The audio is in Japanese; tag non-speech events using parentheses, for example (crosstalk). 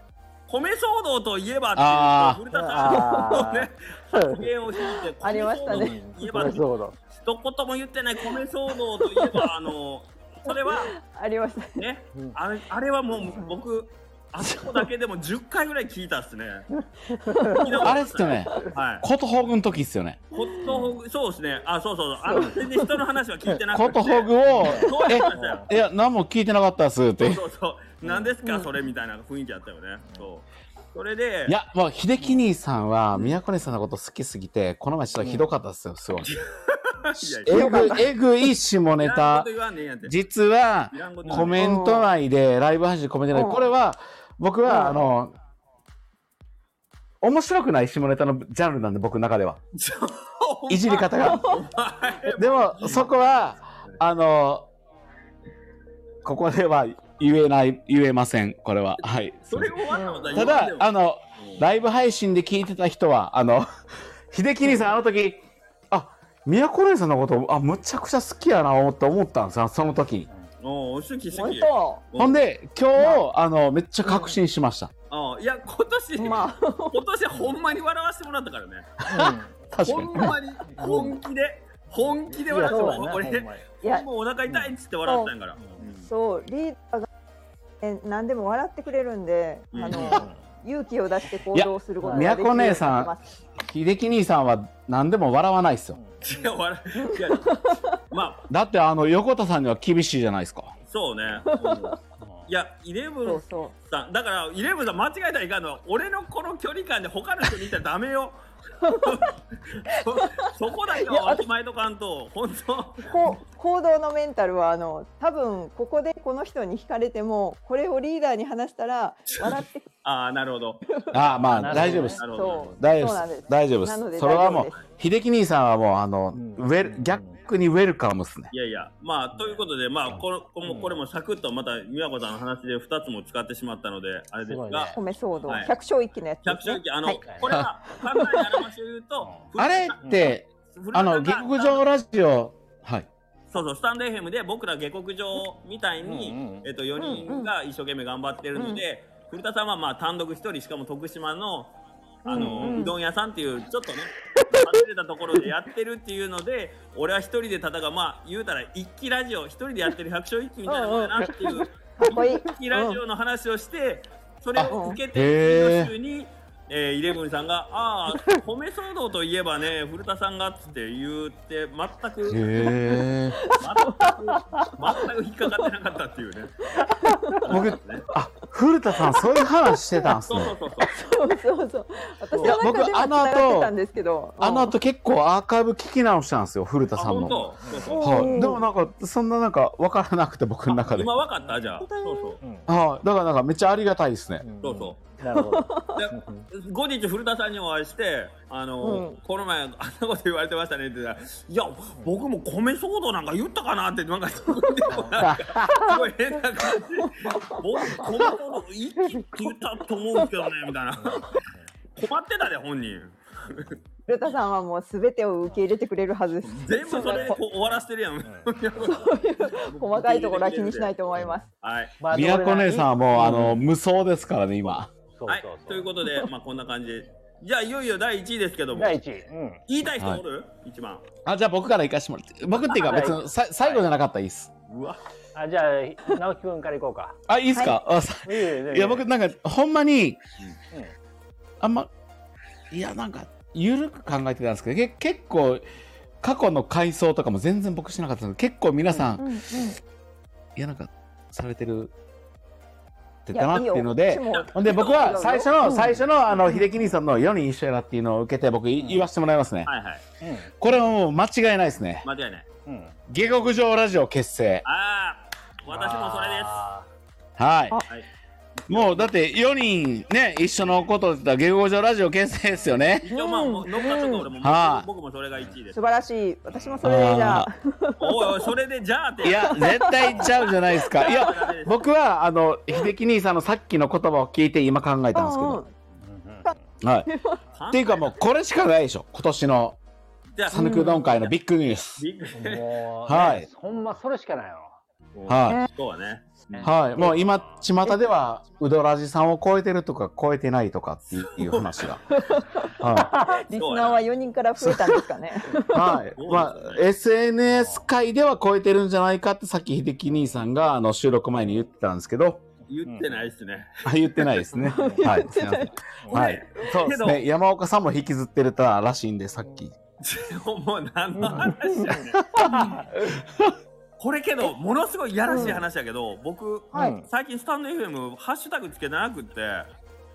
米騒動といえばあっていうと古田さんのねあー発言をしていてありましたね米騒動といえ (laughs) ばなるほど。一言も言ってない米騒動といえばあのそれはありました。ねうんあれあれはもう僕あそこだけでも10回ぐらい聞いたっすねあれっすよねはいことほぐの時っすよねホットホグ、そうですね。あ、そうそうそう。あの、全然人の話は聞いてなくて。ことほぐをそうなんですよ。いや何も聞いてなかったっすっそうてそうそう。何ですか、それみたいな雰囲気あったよね。そう。それで、いやもう秀樹兄さんは宮古兄さんのこと好きすぎてこの前ちょっとひどかったっすよすごいいや、えぐえぐい下ネいらんこタと言わんねえやんって。実はいらんこと言わコんねメント内でライブ配信コメント内うでんこれは僕うんはあの面白くない下ネタのジャンルなんで僕の中ではえ。そうお前いじり方がお前でもそこはあのここでは言えない言えませんこれははいそれをわざわざ言たわんだでもあのうんライブ配信で聞いてた人はあの秀樹兄さんあの時あ宮古姉さんのことあむちゃくちゃ好きやなと思ったんですよその時におうお主き主本き。当。うほん。で今日あのめっちゃ確信しましたあいや、今年、まあ、今年ほんまに笑わせてもらったからね。確かほにんまに、本気で、本気で笑ってもらった。俺、いやもうお腹痛いっつって笑ったんやから。そう、リーダーが。え、何でも笑ってくれるんで、うんあの、勇気を出して行動することがいやできるようになって宮古姉さんます秀樹兄さんは何でも笑わないですよいや、笑い。いや、まあ、だってあの横田さんには厳しいじゃないですかそうね。いや、イレブそンうそさん、だから、イレブンさん間違えたらいかんのは、俺のこの距離感で他の人見たらダメよ。 (laughs) そそこだけはおしまいとかんと、本当う。こう行動のメンタルはあの多分ここでこの人に惹かれてもこれをリーダーに話したら笑ってくああ、なるほど。あまあなるほどね大丈夫ですなるほそどう。大丈そうな夫んですす大丈夫なのですでそれはも大う丈夫秀樹兄さんはもうあの、うんウェル逆にウェルカムっすねいやいや、まあ、ということで、まあ、このこのこれもサクッとまた、美和子さんの話で2つも使ってしまったので、あれですすごいね、が、です米騒動、はい百姓一揆のやつ百です、ね姓、記、あの、はいこれは簡単に表して言うとあれって、あの劇下克上ラジオはいそうそう、スタンド FM で僕ら下克上みたいに、うんうんえっと、4人が一生懸命頑張ってるので、古田さんはまあ単独1人、しかも徳島の、あの、ううんうんどん屋さんっていう、ちょっとね、外れたところでやってるっていうので、 (laughs) 俺は一人で戦う、まあ言うたら一期ラジオ、一人でやってる百姓一揆みたいなもんだなっていう、かっこいい一期ラジオの話をして、それを受けて、あへー次の週に、えーイレブンさんが「ああ褒め騒動といえばね古田さんが」っつって言って全くへえ全く引っかかってなかったっていうね。僕あ古田さん、そういう話してたんですそうそねう。そうそそうそう。うそう。私いやの僕中ではあの後繋がってたんですけど。あの後結構アーカイブ聞き直したんですよ、古あ、田さん本の。当。そううそんう。はい。でもなんか、そんななんか分からなくて、僕の中で。今はわかったじゃあ。そうそう。うんい。だからなんかめっちゃありがたいですね。んそうそなるほど。で後日古田さんにお会いして「あのうんこの前あんなこと言われてましたね」って言ったら「いや僕も米騒動なんか言ったかな」ってなんかす (laughs) ごい変な感じ「僕米騒動いつって言ったと思うんですけどね」みたい (laughs) な困ってたで本人ルタさんはもう全てを受け入れてくれるはずです。全部それでこう終わらせてるやん細かいところは気にしないと思います。 (laughs) はいまあ宮古姉さんはもう、あ、どれの、無双ですからね、今。そうはいそうそうということでまあこんな感じでじゃあいよいよ第1位ですけども第一位。うん。言いたい人おる、一番あ、じゃあ僕から行かしてもらって。僕っていうか、別にさ最後じゃなかったらいいっす。うわあ、じゃあ、直樹くんから行こうか。あ、いいっすか、あさいいよいいよいや、僕なんか、ほんまにうん、あんま、いや、なんか、ゆるく考えてたんですけど、け結構、過去の回想とかも全然僕しなかったんですけど、結構皆さん、うんうん。いや、なんか、されてる、っていたなやっいていいうよ。のこっでち、もほんで僕は最初の、うん最初のあの、秀樹兄さんの4人一緒やなっていうのを受けて僕いうん言わせてもらいますね。はいはいこれはもう間違いないですね。間違いないうん。うん。下克上ラジオ結成。ああ私もそれですあはいあ。はいもうだって4人ね、一緒のことって言ったら下克上ラジオ結成ですよね。一応まあ、もう乗っかっとく俺も、はい僕もそれが1位です素。晴らしい。私もそれでじゃああ。おいおい、それでじゃあって。いや、絶対行っちゃうじゃないですか。いや、僕はあの、秀樹兄さんのさっきの言葉を聞いて今考えたんですけうんうどん。ー。はい。っっていうかもうこれしかないでしょ。今年のじゃあ、讃岐うどん会のビッグニュース。ビッグうんもう、はいほんまそれしかないよ。はい。そうはね。はい、もう今巷ではうどらじさんを超えてるとか超えてないとかっていう話 (laughs) が、はリスナーは4人から増えたんですかね。い、はい、まあ SNS 界では超えてるんじゃないかってさっき秀樹兄さんがあの収録前に言ってたんですけど、言ってないっすね。あ言ってないですね。はい、すいません。はい、そうですね。山岡さんも引きずってたらしいんでさっき。もう何の話やねん。これけど、ものすごいやらしい話やけど、僕、はいうん最近スタンド FM ハッシュタグつけてなくって、